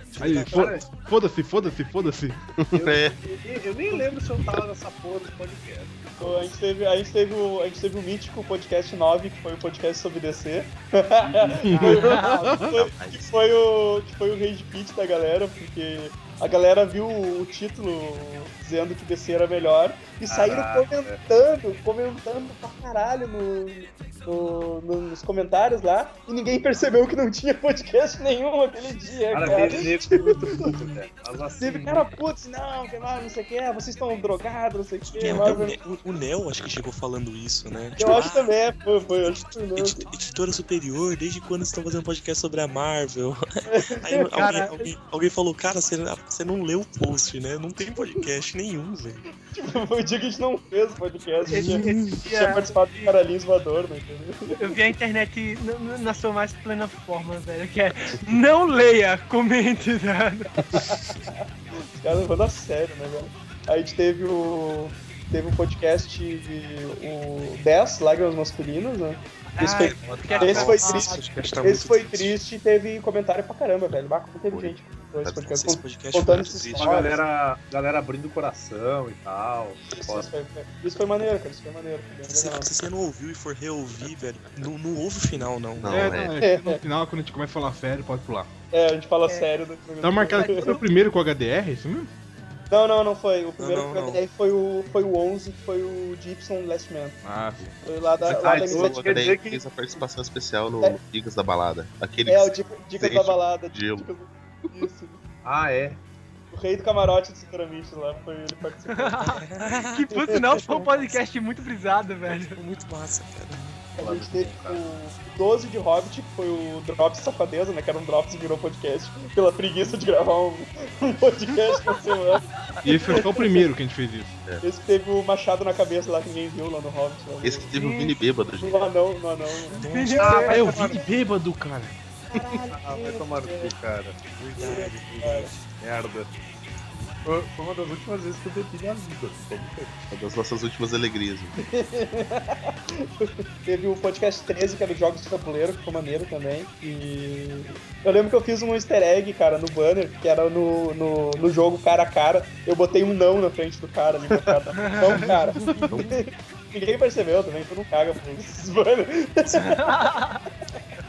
Aí, fo- foda-se, foda-se, foda-se. É, Eu, eu nem lembro se eu tava nessa porra do podcast. Pô, Então, A gente, teve, a, gente teve o, a gente teve o mítico podcast 9, que foi o podcast sobre DC. que, foi, que foi o, que foi o rage pit da galera, porque a galera viu o título dizendo que DC era melhor e saíram comentando, comentando pra caralho no, no- no- nos comentários lá e ninguém percebeu que não tinha podcast nenhum aquele dia, cara. Cara, deve ser muito puto, velho. Mas Teve assim, cara putz, não, que lá, não sei o que, vocês estão drogados, não sei o que, É, mas... o, Ne- o- o Neo acho que chegou falando isso, né? "Ah, Eu acho também, é, foi, foi, eu acho que foi Edi- Editora Superior, desde quando vocês estão fazendo podcast sobre a Marvel? Aí alguém- Cara, alguém, alguém falou, cara, você, você não leu o post, né? Não tem podcast nenhum, velho. mesmo. Foi o dia que a gente não fez o podcast, a Esse- gente esse tinha dia participado do Caralhinhos Voador, né? eu vi a internet na- na- na sua mais plena forma, velho, que é não leia, comente, né? Os caras levando a sério, né, velho? Aí a gente teve o. Teve um podcast de o 10 Lágrimas Masculinas, né? Esse foi, Ah, esse foi nossa, triste. podcast tá muito Esse foi triste e teve comentário pra caramba, velho. Bah, como teve Foi. gente que comentou esse Mas podcast. Esse podcast foi Contando muito esses triste. Uma galera, galera abrindo o coração e tal. Isso, Foda. isso foi, foi- isso foi maneiro, cara. Isso foi maneiro. Foi Se, legal. é, se você não ouviu e for reouvir, velho, não, não ouve o final, não. Não, É, é. não, é que no final, quando a gente começa a falar sério, pode pular. É, a gente fala É. sério. Do... Tá marcado que foi o primeiro com o HDR, isso mesmo? Não, não, não foi. O primeiro Não, que eu não, dei foi o, foi o 11, que foi o de Y Last Man. Ah, sim. Foi lá da, lá tá Ah, da isso M7. quer dizer Até que- fez a participação especial no É. Dicas da Balada. Aquele É, o Dica- Dicas da Gente, Balada. gelo. Dicas do- Isso. Ah, é. O rei do camarote do Superamish lá, foi ele participou. que por sinal foi um podcast muito brisado, velho. Foi muito massa, cara. A gente teve o 12 de Hobbit, que foi o Drops Safadeza, né? Que era um Drops e virou podcast, pela preguiça de gravar um, um podcast na semana. E esse foi só o primeiro que a gente fez isso. Esse que teve o machado na cabeça lá que ninguém viu lá no Hobbit. Lá no- Esse que teve o Vini Bêbado, gente. No anão, no anão. né? Ah, É, eu vi bêbado, cara. Ah, vai tomar no cu, cara. Merda. Foi foi uma das últimas vezes que eu bebi na vida. Tô muito feliz. Uma das nossas últimas alegrias. um gente. Teve o podcast 13, que era de Jogos de Tabuleiro, que foi maneiro também. E eu lembro que eu fiz um easter egg, cara, no banner, que era no, no, no jogo cara a cara. Eu botei um não na frente do cara ali, meu cara. Não, cara. Ninguém percebeu também, tu não caga por esses banners.